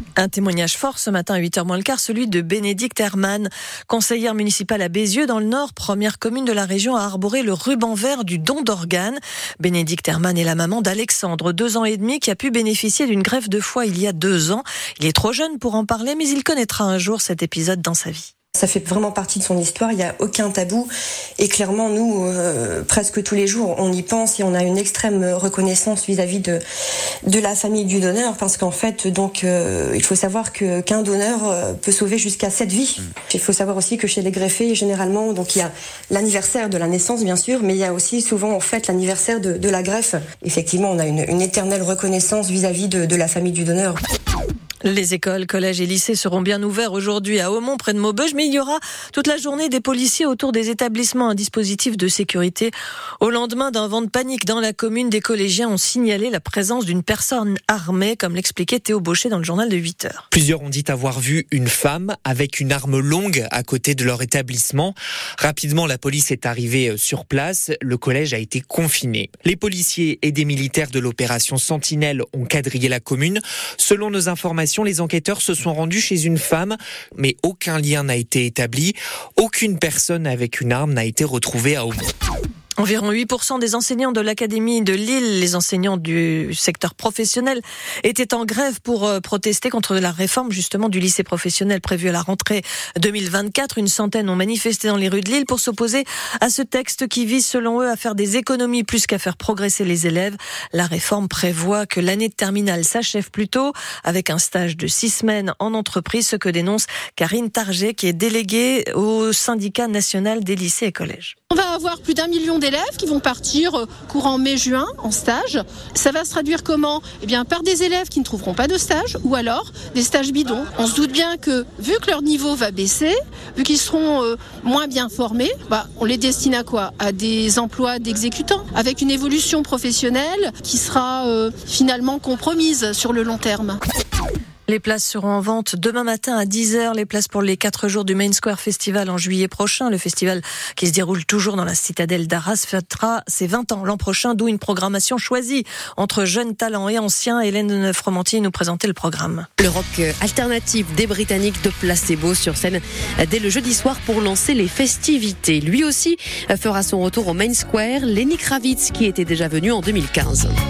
Un témoignage fort ce matin à 8h moins le quart, celui de Bénédicte Hermann, conseillère municipale à Bézieux dans le Nord, première commune de la région à arborer le ruban vert du don d'organes. Bénédicte Hermann est la maman d'Alexandre, deux ans et demi, qui a pu bénéficier d'une greffe de foie il y a deux ans. Il est trop jeune pour en parler, mais il connaîtra un jour cet épisode dans sa vie. Ça fait vraiment partie de son histoire, il n'y a aucun tabou. Et clairement, nous, euh, presque tous les jours, on y pense et on a une extrême reconnaissance vis-à-vis de, de la famille du donneur, parce qu'en fait, donc, euh, il faut savoir que qu'un donneur euh, peut sauver jusqu'à sept vies. Mm. Il faut savoir aussi que chez les greffés, généralement, donc il y a l'anniversaire de la naissance, bien sûr, mais il y a aussi souvent, en fait, l'anniversaire de, de la greffe. Effectivement, on a une, une éternelle reconnaissance vis-à-vis de, de la famille du donneur. Les écoles, collèges et lycées seront bien ouverts aujourd'hui à Aumont, près de Maubeuge, mais il y aura toute la journée des policiers autour des établissements, un dispositif de sécurité. Au lendemain d'un vent de panique dans la commune, des collégiens ont signalé la présence d'une personne armée, comme l'expliquait Théo Baucher dans le journal de 8 heures. Plusieurs ont dit avoir vu une femme avec une arme longue à côté de leur établissement. Rapidement, la police est arrivée euh, sur place. Le collège a été confiné. Les policiers et des militaires de l'opération Sentinelle ont quadrillé la commune. Selon nos informations, les enquêteurs se sont rendus chez une femme, mais aucun lien n'a été établi. Aucune personne avec une arme n'a été retrouvée à Aubin. Environ 8% des enseignants de l'Académie de Lille, les enseignants du secteur professionnel, étaient en grève pour euh, protester contre la réforme justement du lycée professionnel prévue à la rentrée 2024. Une centaine ont manifesté dans les rues de Lille pour s'opposer à ce texte qui vise selon eux à faire des économies plus qu'à faire progresser les élèves. La réforme prévoit que l'année de terminale s'achève plus tôt avec un stage de six semaines en entreprise, ce que dénonce Karine Target qui est déléguée au syndicat national des lycées et collèges. On va avoir plus d'un million d'élèves qui vont partir euh, courant mai-juin en stage. Ça va se traduire comment? Eh bien, par des élèves qui ne trouveront pas de stage ou alors des stages bidons. On se doute bien que, vu que leur niveau va baisser, vu qu'ils seront euh, moins bien formés, bah, on les destine à quoi? À des emplois d'exécutants, avec une évolution professionnelle qui sera euh, finalement compromise sur le long terme. Les places seront en vente demain matin à 10h. Les places pour les 4 jours du Main Square Festival en juillet prochain. Le festival qui se déroule toujours dans la citadelle d'Arras fêtera ses 20 ans l'an prochain, d'où une programmation choisie entre jeunes talents et anciens. Hélène de Neuf-Romantier nous présentait le programme. Le rock alternatif des Britanniques de Placebo sur scène dès le jeudi soir pour lancer les festivités. Lui aussi fera son retour au Main Square. Lenny Kravitz qui était déjà venu en 2015.